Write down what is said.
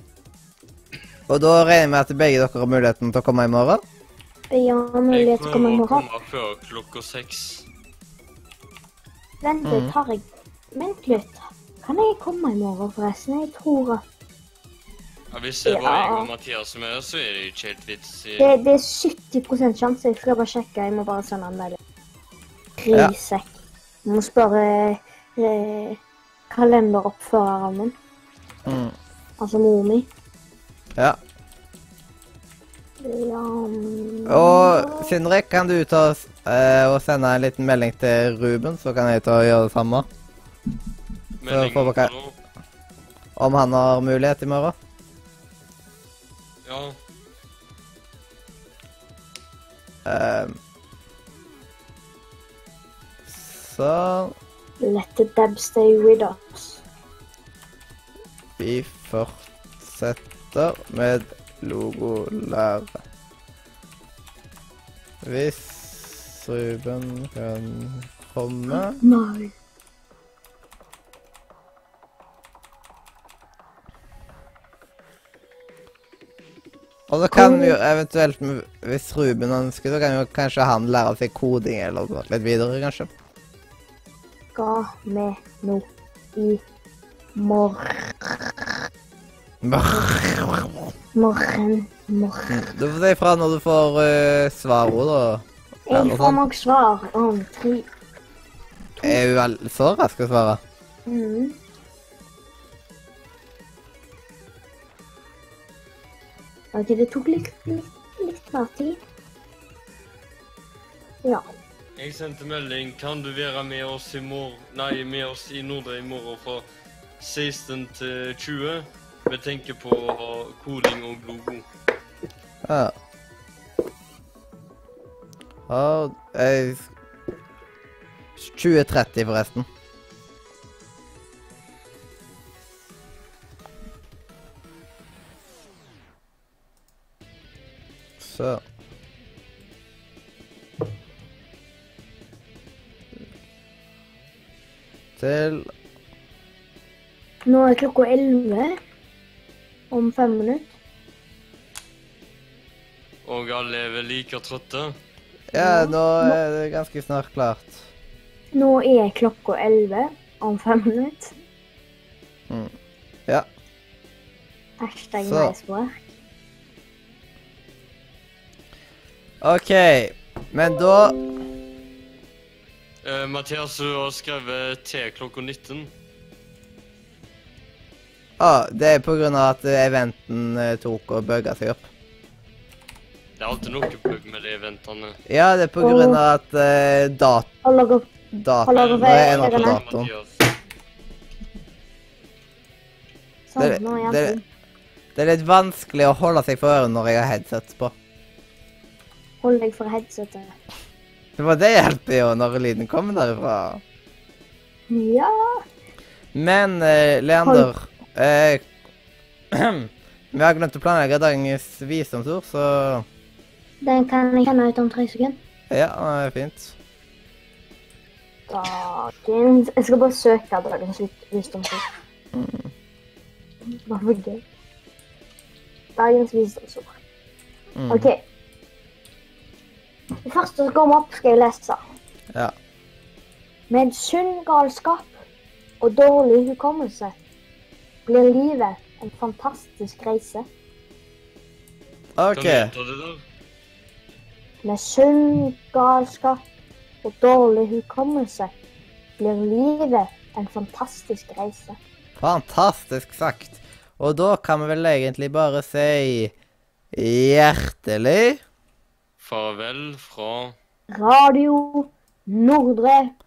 Og da regner jeg med at begge dere har muligheten til å komme i morgen? Har mulighet til å komme i morgen. Jeg kommer komme før klokka seks. Vent Mm. litt, har jeg Vent litt. Kan jeg komme i morgen, forresten? Jeg tror at Ja, hvis det bare jeg og Mathias er så er det ikke helt vits i det, det er 70 sjanse. Jeg skal bare sjekke. Jeg må bare sende en melding. Ja. Grisekk. Jeg må spørre eh, kalenderoppføreren min. Mm. Altså mor mi. Ja. Ja mm, Og Sindre, kan du ta eh, og sende en liten melding til Ruben, så kan jeg ta og gjøre det samme? melding får om dere- Om han har mulighet i morgen? Ja. Um. så Let the dab stay with us. vi fortsetter med logolære. Hvis Ruben kan komme Nei. Og så kan vi jo eventuelt, hvis Ruben ønsker, så kan jo kanskje han lære seg koding eller noe litt videre, kanskje. Skal vi nå i morgen Morgen, morgen. Du får si ifra når du får uh, svaret, da. Jeg får nok svar om tre Er hun så rask å svare? mm. Ok, det tok litt, litt, litt mer tid. Ja. Jeg sendte melding. Kan du være med oss i morgen Nei, med oss i Nordre i morgen fra 16 til 20? Vi tenker på å ha koding og logo. Ja. Og eh, 2030, forresten. Så Til Nå er klokka 11 om fem minutter. Og alle er vel like trøtte? Ja, nå er det ganske snart klart. Nå er klokka 11 om fem minutter. Ja. Hashtag Så. nice work. OK. Men da Eh, Mathias, du har skrevet til klokka 19. ah, Det er på grunn av at eventen eh, tok og bugga seg opp. Det er alltid noe bug med de eventene. Ja, det er på grunn av at uh, dat datoen er endret på datoen. Sånn. Det- er det-. Det er litt vanskelig å holde seg for øret når jeg har headset på. Hold deg for headsetet. Det var det hjelper jo når lyden kommer derifra. Ja. Men eh, Leander eh, Vi har glemt å planlegge dagens visdomsord, så Den kan jeg kjenne ut om tre sekunder. ja, det er fint. Dagens Jeg skal bare søke dagens visdomsord. Mm. Bare for gøy. Dagens visdomsord. Mm. OK. Det første som kommer opp, skal jeg lese. Ja. Med sunn galskap og dårlig hukommelse blir livet en fantastisk reise. OK. Med sunn galskap og dårlig hukommelse blir livet en fantastisk reise. Fantastisk sagt. Og da kan vi vel egentlig bare si hjertelig Farvel fra Radio Nordre